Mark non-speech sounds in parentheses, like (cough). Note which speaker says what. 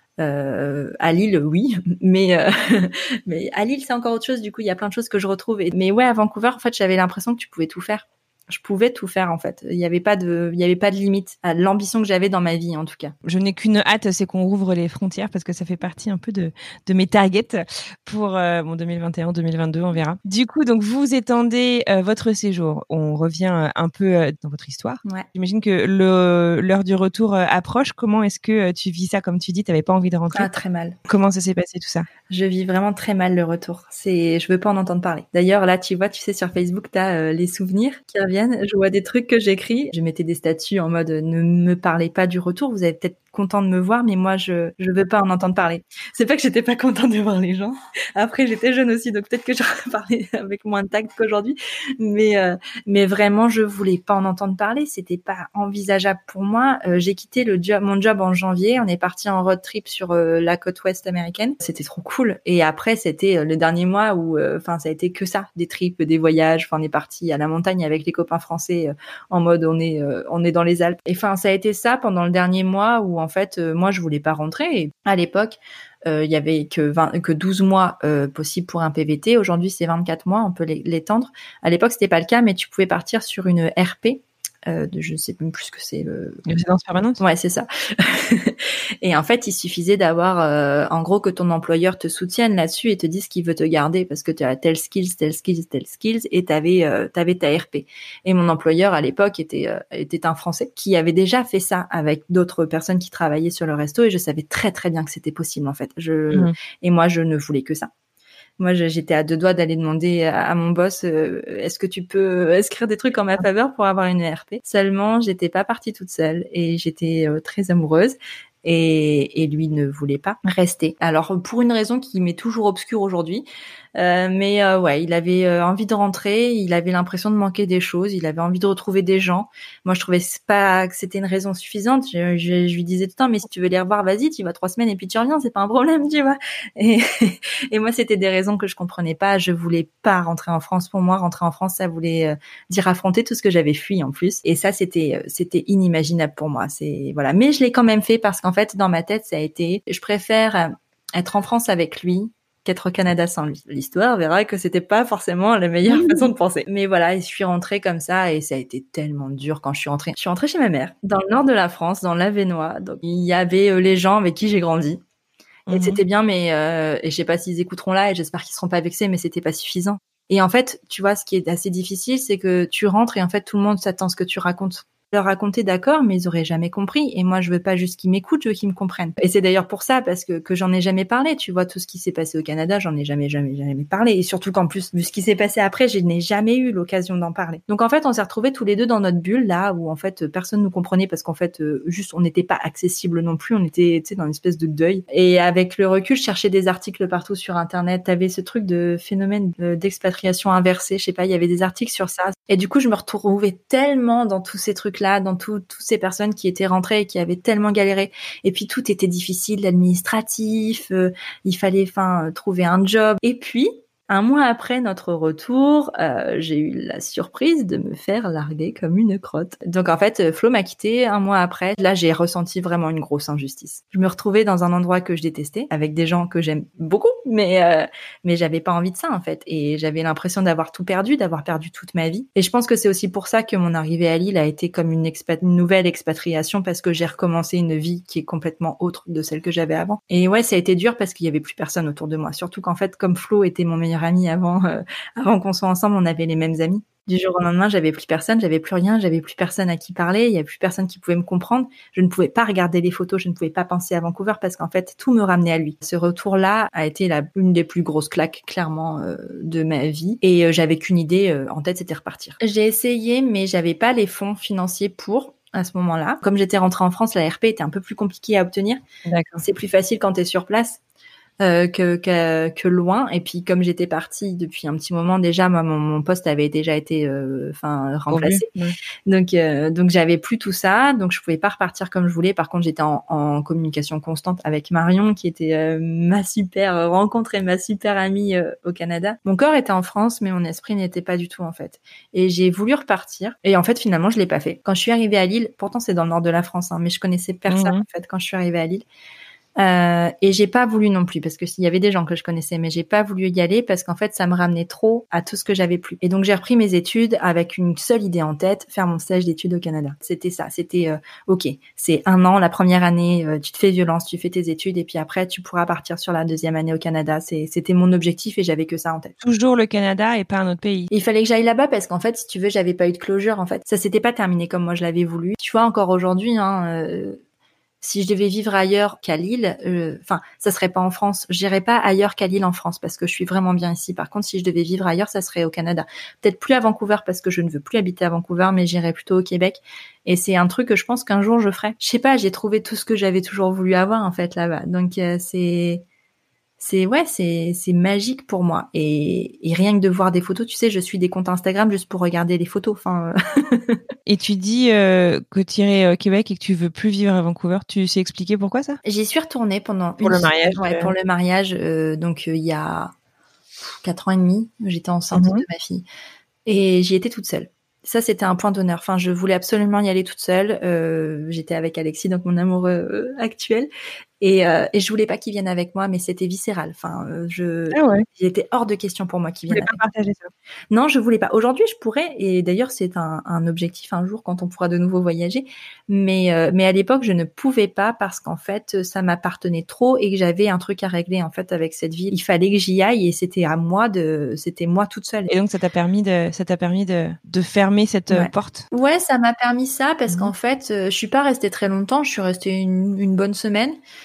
Speaker 1: Euh, à Lille, oui, (laughs) mais (laughs) mais à Lille c'est encore autre chose. Du coup, il y a plein de choses que je retrouve. mais ouais, à Vancouver, en fait, j'avais l'impression que tu pouvais tout faire. Je pouvais tout faire en fait. Il n'y avait pas de, il y avait pas de limite à l'ambition que j'avais dans ma vie en tout cas.
Speaker 2: Je n'ai qu'une hâte, c'est qu'on rouvre les frontières parce que ça fait partie un peu de, de mes targets pour euh, bon 2021, 2022, on verra. Du coup, donc vous étendez euh, votre séjour. On revient euh, un peu euh, dans votre histoire.
Speaker 1: Ouais.
Speaker 2: J'imagine que l'heure du retour approche. Comment est-ce que tu vis ça? Comme tu dis, tu n'avais pas envie de rentrer.
Speaker 1: Ah, très mal.
Speaker 2: Comment ça s'est passé tout ça?
Speaker 1: Je vis vraiment très mal le retour. C'est, je veux pas en entendre parler. D'ailleurs, là, tu vois, tu sais, sur Facebook, tu as les souvenirs qui reviennent. Je vois des trucs que j'écris. Je mettais des statuts en mode ne me parlez pas du retour. Vous avez peut-être content de me voir, mais moi, je je veux pas en entendre parler. C'est pas que j'étais pas contente de voir les gens. Après, j'étais jeune aussi, donc peut-être que j'aurais (laughs) parlé avec moins de tact qu'aujourd'hui. Mais euh, mais vraiment, je voulais pas en entendre parler. C'était pas envisageable pour moi. Euh, j'ai quitté le job, mon job en janvier. On est parti en road trip sur euh, la côte ouest américaine. C'était trop cool. Et après, c'était le dernier mois où, enfin, ça a été que ça, des trips, des voyages. On est parti à la montagne avec les copains français en mode on est on est dans les Alpes. Et enfin, ça a été ça pendant le dernier mois où en fait, moi, je voulais pas rentrer. Et à l'époque, il y avait que 20, que 12 mois euh, possibles pour un PVT. Aujourd'hui, c'est 24 mois, on peut l'étendre. À l'époque, c'était pas le cas, mais tu pouvais partir sur une RP. Euh, de, je sais même plus ce que c'est le
Speaker 2: résidence permanente?
Speaker 1: Ouais, c'est ça. (laughs) et en fait, il suffisait d'avoir, euh, en gros, que ton employeur te soutienne là-dessus et te dise qu'il veut te garder parce que tu as tel skills, tel skills, tel skills, et t'avais, euh, t'avais ta RP. Et mon employeur à l'époque était euh, était un Français qui avait déjà fait ça avec d'autres personnes qui travaillaient sur le resto et je savais très très bien que c'était possible en fait. Je
Speaker 2: Mhm.
Speaker 1: et moi, je ne voulais que ça. Moi, j'étais à deux doigts d'aller demander à, mon boss euh, est-ce que tu peux inscrire des trucs en ma faveur pour avoir une ERP. Seulement, j'étais pas partie toute seule et j'étais euh, très amoureuse. Et, et lui ne voulait pas rester. Alors pour une raison qui m'est toujours obscure aujourd'hui, euh, mais euh, ouais, il avait euh, envie de rentrer, il avait l'impression de manquer des choses, il avait envie de retrouver des gens. Moi, je trouvais pas que c'était une raison suffisante. Je, je, je lui disais tout le temps, mais si tu veux les revoir, vas-y, tu vas trois semaines et puis tu reviens, c'est pas un problème, tu vois. (laughs) Et, et moi, c'était des raisons que je comprenais pas. Je voulais pas rentrer en France. Pour moi, rentrer en France, ça voulait euh, dire affronter tout ce que j'avais fui en plus. Et ça, c'était euh, c'était inimaginable pour moi. C'est voilà, mais je l'ai quand même fait parce qu'en fait, dans ma tête, ça a été, je préfère être en France avec lui qu'être au Canada sans lui. L'histoire verra que c'était pas forcément la meilleure façon de penser. Mais voilà, et je suis rentrée comme ça et ça a été tellement dur quand je suis rentrée. Je suis rentrée chez ma mère, dans le nord de la France, dans l'Avenois. Donc il y avait euh, les gens avec qui j'ai grandi. Et
Speaker 2: Mhm.
Speaker 1: c'était bien, mais euh, et je sais pas s'ils écouteront là et j'espère qu'ils seront pas vexés, mais c'était pas suffisant. Et en fait, tu vois, ce qui est assez difficile, c'est que tu rentres et en fait tout le monde s'attend à ce que tu racontes. Leur raconter, d'accord, mais ils auraient jamais compris. Et moi, je veux pas juste qu'ils m'écoutent, je veux qu'ils me comprennent. Et c'est d'ailleurs pour ça, parce que, que j'en ai jamais parlé. Tu vois, tout ce qui s'est passé au Canada, j'en ai jamais, jamais, jamais parlé. Et surtout qu'en plus, vu ce qui s'est passé après, je n'ai jamais eu l'occasion d'en parler. Donc en fait, on s'est retrouvés tous les deux dans notre bulle, là, où en fait, personne nous comprenait parce qu'en fait, euh, juste, on n'était pas accessible non plus. On était, tu sais, dans une espèce de deuil. Et avec le recul, je cherchais des articles partout sur Internet. T'avais ce truc de phénomène de- d'expatriation inversée. Je sais pas, il y avait des articles sur ça. Et du coup, je me retrouvais tellement dans tous ces trucs-là, dans tout- toutes ces personnes qui étaient rentrées et qui avaient tellement galéré. Et puis tout était difficile, l'administratif, euh, il fallait, enfin, trouver un job. Et puis, un mois après notre retour, euh, j'ai eu la surprise de me faire larguer comme une crotte. Donc en fait, euh, Flo m'a quitté un mois après. Là, j'ai ressenti vraiment une grosse injustice. Je me retrouvais dans un endroit que je détestais, avec des gens que j'aime beaucoup, mais euh, mais j'avais pas envie de ça en fait. Et j'avais l'impression d'avoir tout perdu, d'avoir perdu toute ma vie. Et je pense que c'est aussi pour ça que mon arrivée à Lille a été comme une, une nouvelle expatriation parce que j'ai recommencé une vie qui est complètement autre de celle que j'avais avant. Et ouais, ça a été dur parce qu'il y avait plus personne autour de moi. Surtout qu'en fait, comme Flo était mon meilleur ami avant, euh, avant qu'on soit ensemble, on avait les mêmes amis. Du jour au lendemain, j'avais plus personne, j'avais plus rien, j'avais plus personne à qui parler, il y avait plus personne qui pouvait me comprendre. Je ne pouvais pas regarder les photos, je ne pouvais pas penser à Vancouver parce qu'en fait, tout me ramenait à lui. Ce retour-là a été la, une des plus grosses claques, clairement, euh, de ma vie. Et euh, j'avais qu'une idée euh, en tête, c'était repartir. J'ai essayé, mais j'avais pas les fonds financiers pour à ce moment-là. Comme j'étais rentrée en France, la RP était un peu plus compliquée à obtenir. C'est plus facile quand tu es sur place. Euh, que, que que loin. Et puis comme j'étais partie depuis un petit moment déjà moi mon, mon poste avait déjà été euh, enfin remplacé. Donc euh, donc j'avais plus tout ça. Donc je pouvais pas repartir comme je voulais. Par contre j'étais en, en communication constante avec Marion qui était euh, ma super rencontre et ma super amie euh, au Canada. Mon corps était en France mais mon esprit n'était pas du tout en fait. Et j'ai voulu repartir. Et en fait finalement je l'ai pas fait. Quand je suis arrivée à Lille pourtant c'est dans le nord de la France hein, mais je connaissais personne
Speaker 2: Mhm.
Speaker 1: en fait quand je suis arrivée à Lille Euh, et j'ai pas voulu non plus parce que s'il y avait des gens que je connaissais, mais j'ai pas voulu y aller parce qu'en fait ça me ramenait trop à tout ce que j'avais plus. Et donc j'ai repris mes études avec une seule idée en tête, faire mon stage d'études au Canada. C'était ça, c'était euh, ok, c'est un an, la première année, euh, tu te fais violence, tu fais tes études et puis après tu pourras partir sur la deuxième année au Canada. C'était mon objectif et j'avais que ça en tête.
Speaker 2: Toujours le Canada et pas un autre pays.
Speaker 1: Il fallait que j'aille là-bas parce qu'en fait, si tu veux, j'avais pas eu de closure en fait. Ça s'était pas terminé comme moi je l'avais voulu. Tu vois encore aujourd'hui, hein, euh, si je devais vivre ailleurs qu'à Lille, euh, enfin, ça serait pas en France. J'irais pas ailleurs qu'à Lille en France parce que je suis vraiment bien ici. Par contre, si je devais vivre ailleurs, ça serait au Canada. Peut-être plus à Vancouver parce que je ne veux plus habiter à Vancouver, mais j'irais plutôt au Québec. Et c'est un truc que je pense qu'un jour je ferai. Je sais pas, j'ai trouvé tout ce que j'avais toujours voulu avoir en fait là-bas. Donc euh, c'est c'est ouais, c'est c'est magique pour moi. Et, et, rien que de voir des photos, tu sais, je suis des comptes Instagram juste pour regarder les photos. Enfin.
Speaker 2: Euh. (laughs) et tu dis euh, que tu irais au Québec et que tu veux plus vivre à Vancouver. Tu sais expliquer pourquoi ça?
Speaker 1: J'y suis retournée pendant
Speaker 2: pour le mariage.
Speaker 1: Ouais, pour le mariage. Euh, donc il y a quatre ans et demi, j'étais enceinte mhm. de ma fille et j'y étais toute seule. Ça, c'était un point d'honneur. Enfin, je voulais absolument y aller toute seule. j'étais avec Alexis, donc mon amoureux actuel, et, euh, et je voulais pas qu'ils viennent avec moi, mais c'était viscéral. Enfin, euh, je, ah il était hors de question pour moi qu'ils viennent.
Speaker 2: Pas partager ça?
Speaker 1: Non, je voulais pas. Aujourd'hui, je pourrais, et d'ailleurs, c'est un, un, objectif un jour quand on pourra de nouveau voyager. Mais, euh, mais à l'époque, je ne pouvais pas parce qu'en fait, ça m'appartenait trop et que j'avais un truc à régler en fait avec cette ville. Il fallait que j'y aille et c'était à moi de, c'était moi toute seule.
Speaker 2: Et donc, ça t'a permis de, ça t'a permis de, de fermer cette euh, porte?
Speaker 1: Ouais, ça m'a permis ça parce mmh. qu'en fait, je suis pas restée très longtemps. Je suis restée une, une bonne semaine.